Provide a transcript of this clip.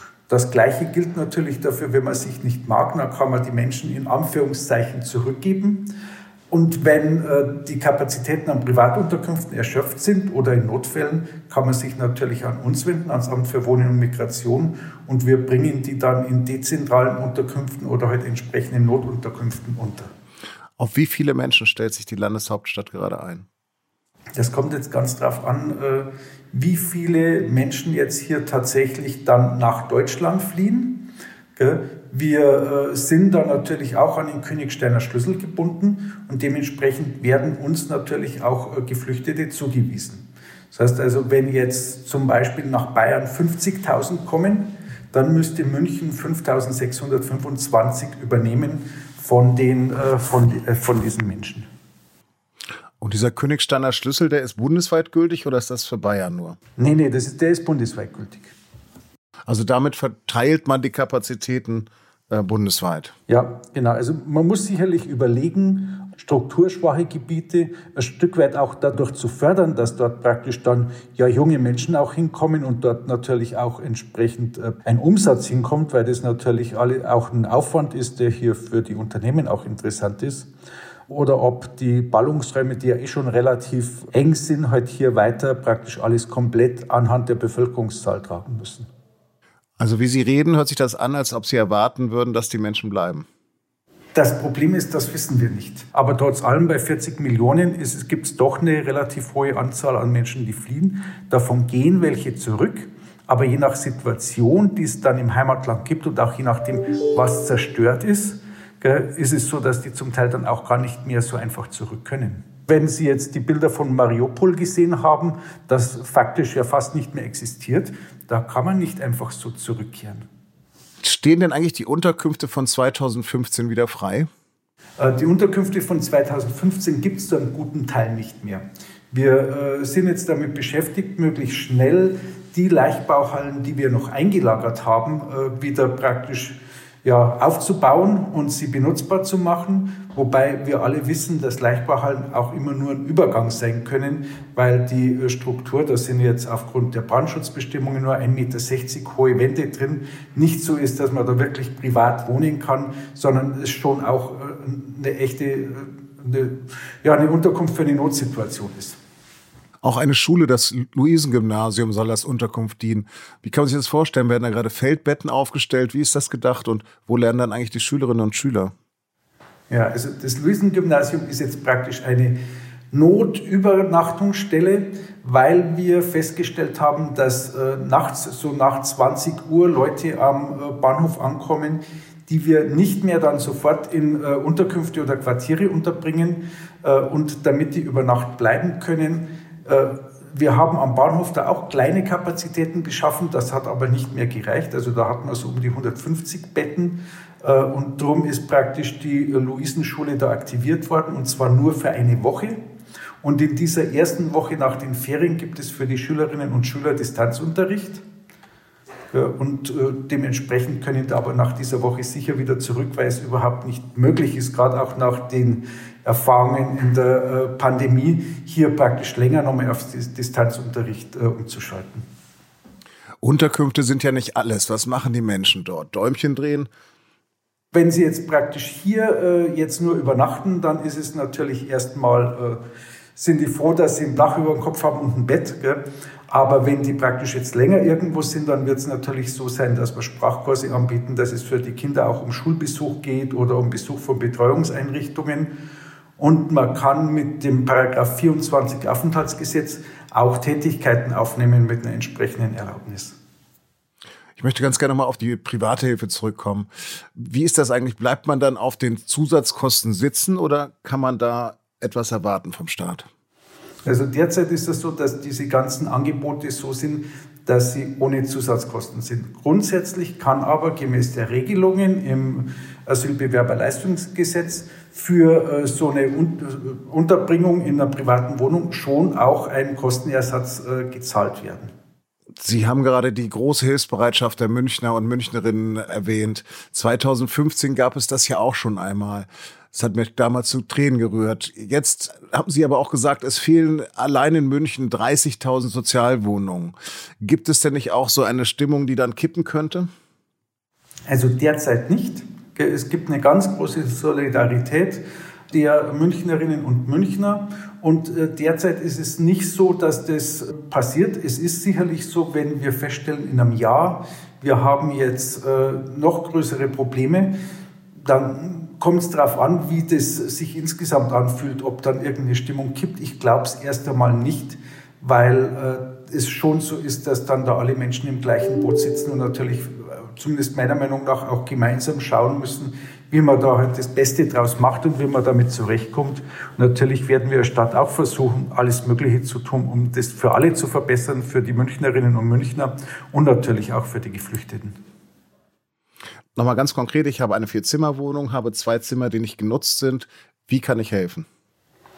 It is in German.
Das Gleiche gilt natürlich dafür, wenn man sich nicht mag, dann kann man die Menschen in Anführungszeichen zurückgeben. Und wenn äh, die Kapazitäten an Privatunterkünften erschöpft sind oder in Notfällen, kann man sich natürlich an uns wenden, ans Amt für Wohnen und Migration. Und wir bringen die dann in dezentralen Unterkünften oder halt entsprechenden Notunterkünften unter. Auf wie viele Menschen stellt sich die Landeshauptstadt gerade ein? Das kommt jetzt ganz darauf an, äh, wie viele Menschen jetzt hier tatsächlich dann nach Deutschland fliehen. Wir äh, sind da natürlich auch an den Königsteiner Schlüssel gebunden und dementsprechend werden uns natürlich auch äh, Geflüchtete zugewiesen. Das heißt also, wenn jetzt zum Beispiel nach Bayern 50.000 kommen, dann müsste München 5.625 übernehmen von, den, von, von diesen Menschen. Und dieser Königsteiner Schlüssel, der ist bundesweit gültig oder ist das für Bayern nur? Nee, nee, das ist, der ist bundesweit gültig. Also damit verteilt man die Kapazitäten äh, bundesweit. Ja, genau. Also man muss sicherlich überlegen, strukturschwache Gebiete ein Stück weit auch dadurch zu fördern, dass dort praktisch dann ja junge Menschen auch hinkommen und dort natürlich auch entsprechend äh, ein Umsatz hinkommt, weil das natürlich alle auch ein Aufwand ist, der hier für die Unternehmen auch interessant ist oder ob die Ballungsräume, die ja eh schon relativ eng sind, halt hier weiter praktisch alles komplett anhand der Bevölkerungszahl tragen müssen. Also wie Sie reden, hört sich das an, als ob Sie erwarten würden, dass die Menschen bleiben. Das Problem ist, das wissen wir nicht. Aber trotz allem bei 40 Millionen gibt es doch eine relativ hohe Anzahl an Menschen, die fliehen. Davon gehen welche zurück. Aber je nach Situation, die es dann im Heimatland gibt und auch je nachdem, was zerstört ist, ist es so, dass die zum Teil dann auch gar nicht mehr so einfach zurück können. Wenn Sie jetzt die Bilder von Mariupol gesehen haben, das faktisch ja fast nicht mehr existiert, da kann man nicht einfach so zurückkehren. Stehen denn eigentlich die Unterkünfte von 2015 wieder frei? Äh, die Unterkünfte von 2015 gibt es zu einem guten Teil nicht mehr. Wir äh, sind jetzt damit beschäftigt, möglichst schnell die Leichtbauhallen, die wir noch eingelagert haben, äh, wieder praktisch ja, aufzubauen und sie benutzbar zu machen, wobei wir alle wissen, dass Leichtbauhallen auch immer nur ein Übergang sein können, weil die äh, Struktur, da sind jetzt aufgrund der Brandschutzbestimmungen nur 1,60 Meter hohe Wände drin, nicht so ist, dass man da wirklich privat wohnen kann, sondern es schon auch äh, eine echte äh, eine, ja, eine Unterkunft für eine Notsituation ist. Auch eine Schule, das Luisengymnasium soll als Unterkunft dienen. Wie kann man sich das vorstellen? Werden da gerade Feldbetten aufgestellt? Wie ist das gedacht? Und wo lernen dann eigentlich die Schülerinnen und Schüler? Ja, also das Luisengymnasium ist jetzt praktisch eine Notübernachtungsstelle, weil wir festgestellt haben, dass äh, nachts so nach 20 Uhr Leute am äh, Bahnhof ankommen, die wir nicht mehr dann sofort in äh, Unterkünfte oder Quartiere unterbringen. Äh, und damit die über Nacht bleiben können, wir haben am Bahnhof da auch kleine Kapazitäten geschaffen, das hat aber nicht mehr gereicht. Also da hatten wir so um die 150 Betten äh, und darum ist praktisch die Luisenschule da aktiviert worden und zwar nur für eine Woche. Und in dieser ersten Woche nach den Ferien gibt es für die Schülerinnen und Schüler Distanzunterricht. Und äh, dementsprechend können da aber nach dieser Woche sicher wieder zurück, weil es überhaupt nicht möglich ist, gerade auch nach den Erfahrungen in der äh, Pandemie, hier praktisch länger nochmal auf Distanzunterricht äh, umzuschalten. Unterkünfte sind ja nicht alles. Was machen die Menschen dort? Däumchen drehen? Wenn Sie jetzt praktisch hier äh, jetzt nur übernachten, dann ist es natürlich erstmal, äh, sind die froh, dass sie ein Dach über dem Kopf haben und ein Bett. Gell? Aber wenn die praktisch jetzt länger irgendwo sind, dann wird es natürlich so sein, dass wir Sprachkurse anbieten, dass es für die Kinder auch um Schulbesuch geht oder um Besuch von Betreuungseinrichtungen. Und man kann mit dem Paragraph 24 Aufenthaltsgesetz auch Tätigkeiten aufnehmen mit einer entsprechenden Erlaubnis. Ich möchte ganz gerne mal auf die private Hilfe zurückkommen. Wie ist das eigentlich? Bleibt man dann auf den Zusatzkosten sitzen oder kann man da etwas erwarten vom Staat? Also derzeit ist es so, dass diese ganzen Angebote so sind, dass sie ohne Zusatzkosten sind. Grundsätzlich kann aber gemäß der Regelungen im Asylbewerberleistungsgesetz für äh, so eine Unterbringung in einer privaten Wohnung schon auch ein Kostenersatz äh, gezahlt werden. Sie haben gerade die große Hilfsbereitschaft der Münchner und Münchnerinnen erwähnt. 2015 gab es das ja auch schon einmal. Das hat mich damals zu Tränen gerührt. Jetzt haben Sie aber auch gesagt, es fehlen allein in München 30.000 Sozialwohnungen. Gibt es denn nicht auch so eine Stimmung, die dann kippen könnte? Also derzeit nicht. Es gibt eine ganz große Solidarität der Münchnerinnen und Münchner. Und äh, derzeit ist es nicht so, dass das passiert. Es ist sicherlich so, wenn wir feststellen, in einem Jahr, wir haben jetzt äh, noch größere Probleme, dann kommt es darauf an, wie das sich insgesamt anfühlt, ob dann irgendeine Stimmung kippt. Ich glaube es erst einmal nicht, weil äh, es schon so ist, dass dann da alle Menschen im gleichen Boot sitzen und natürlich, äh, zumindest meiner Meinung nach, auch gemeinsam schauen müssen, wie man da halt das Beste draus macht und wie man damit zurechtkommt. Und natürlich werden wir als Stadt auch versuchen, alles Mögliche zu tun, um das für alle zu verbessern, für die Münchnerinnen und Münchner und natürlich auch für die Geflüchteten. Nochmal ganz konkret, ich habe eine Vier-Zimmer-Wohnung, habe zwei Zimmer, die nicht genutzt sind. Wie kann ich helfen?